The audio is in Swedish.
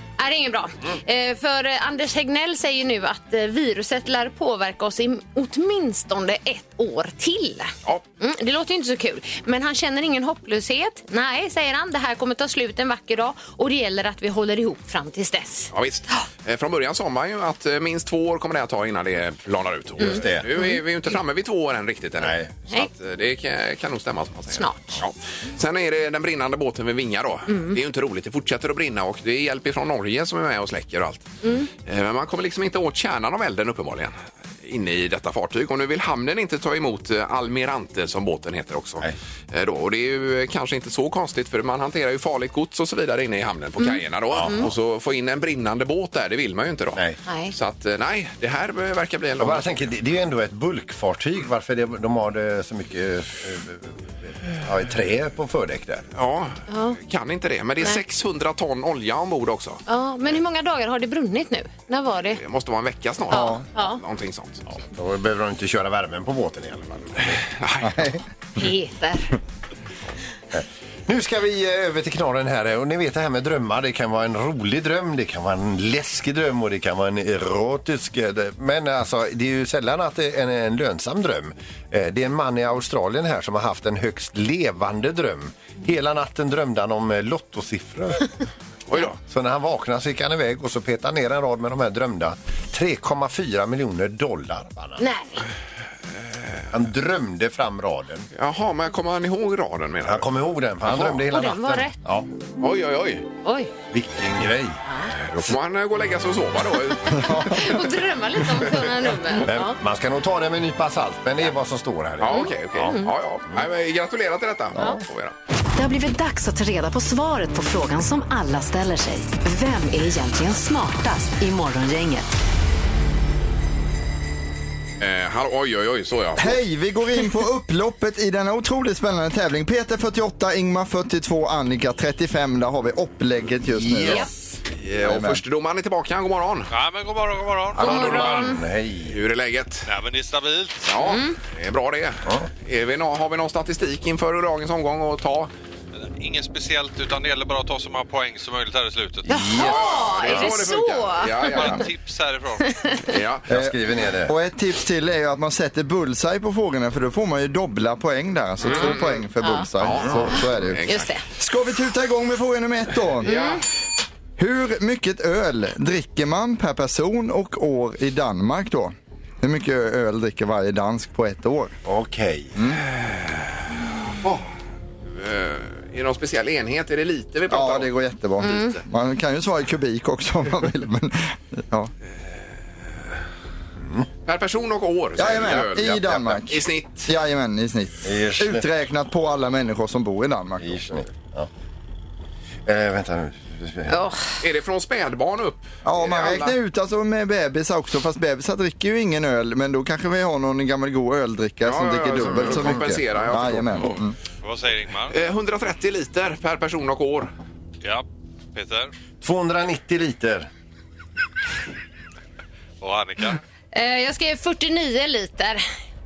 Nej, det är inget bra. Eh, För eh, Anders Tegnell säger ju nu att eh, viruset lär påverka oss i åtminstone ett år till. Ja. Mm, det låter ju inte så kul, men han känner ingen hopplöshet. Nej, säger han, det här kommer ta slut en vacker dag och det gäller att vi håller ihop fram tills dess. Ja, visst. Eh, Från början sa man ju att eh, minst två år kommer det att ta innan det planar ut. Och Just det. Mm. Nu är vi ju inte framme vid två år än riktigt. Än. Nej. Så att, eh, det kan, kan nog stämma som man säger. Snart. Ja. Sen är det den brinnande båten vid Vinga då. Mm. Det är ju inte roligt. Det fortsätter att brinna och det är hjälp från Norge som är med och släcker och allt. Mm. Eh, Men man kommer liksom inte åt kärnan av elden uppenbarligen inne i detta fartyg och nu vill hamnen inte ta emot eh, Almirante som båten heter också. Nej. Eh, Då. Och det är ju eh, kanske inte så konstigt för man hanterar ju farligt gods och så vidare inne i hamnen Mm. på kajerna då. Och så få in en brinnande båt där, det vill man ju inte då. Nej. Nej. Så att eh, nej, det här eh, verkar bli en Jag lång... bara tänker, det det är ju ändå ett bulkfartyg. Varför det, de har det så mycket eh, ja, trä på fördäck där? Ja, kan inte det. Men det är Nej. 600 ton olja ombord också. Ja, men hur många dagar har det brunnit nu? När var det? Det måste vara en vecka snart. Ja. Ja. Någonting sånt. Då behöver de inte köra värmen på båten i alla fall. Nej. Peter. Nu ska vi eh, över till knorren här. Och ni vet det här med drömmar. Det kan vara en rolig dröm, det kan vara en läskig dröm och det kan vara en erotisk. eh, dröm. Men alltså, det är ju sällan att det är en, en lönsam dröm. Eh, Det är en man i Australien här som har haft en högst levande dröm. Hela natten drömde han om eh, lottosiffror. Oj då. Så när han vaknade så gick han iväg och så petade han ner en rad med de här drömda 3,4 miljoner dollar. Banna. Nej. Han drömde fram raden. Jaha, men kommer han ihåg raden menar Han du? kom ihåg den, för han Jaha. drömde hela Och den natten. var rätt. Ja, Oj, oj, oj. Oj. vilken grej. Då får man eh, gå och lägga sig och sova då. Och drömma lite om kunna nummer. Men Ja. Man ska nog ta det med en nypa salt, men det är vad som står här. Ja, okej, okej. Ja, ja. Nej, men gratulerar till detta. Får vi göra. Det har blivit dags att ta reda på svaret på frågan som alla ställer sig. Vem är egentligen smartast i Morgongänget? Eh, hallå, oj, oj, oj, så ja. Hej! Vi går in på upploppet i denna otroligt spännande tävling. Peter 48, Ingmar 42, Annika 35. Där har vi upplägget just nu. Yes. Eh, Och förstedomaren är tillbaka. God morgon. Ja, men god morgon, god morgon. God morgon. Hej. Hur är läget? Nej, men det är stabilt. Ja, det är bra det. Är vi, nå- har vi någon statistik inför dagens omgång att ta? Inget speciellt, utan det gäller bara att ta så många poäng som möjligt här i slutet. Jaha, Ja, är det så? funkar. Ja, Bara ja, ett tips härifrån. ja. ja. Jag skriver ner det. Eh, Och ett tips till är ju att man sätter bullseye på frågorna för då får man ju dubbla poäng där. Så Mm. två poäng för bullseye. Så, så är det ju. Just det. Ska vi tuta igång med fråga nummer ett då? Mm. Hur mycket öl dricker man per person och år i Danmark då? Hur mycket öl dricker varje dansk på ett år? Okej. Eh, Är det någon speciell enhet? Är det lite vi pratar Ja, om? det går jättebra. Man kan ju svara i kubik också om man vill. Men, ja. Per person och år? säger vi. Jajamän, Öl, ja. i Danmark. I snitt? Jajamän, i snitt. I snitt. Uträknat på alla människor som bor i Danmark. I snitt. Ja. Eh, vänta nu. Åh, Är det från spädbarn upp? Ja, Är man det alla? räknar ut alltså med bebisar också, fast bebisar dricker ju ingen öl, men då kanske vi har någon gammal god öldrickare Ja, som ja, dricker ja, så dubbelt så mycket. kompenserar, jag förstår. Jajamän. Ja. Mm. Vad säger Ingmar? Eh, 130 liter per person och år. Ja, Peter 290 liter. och Annika. eh, Jag skrev 49 liter.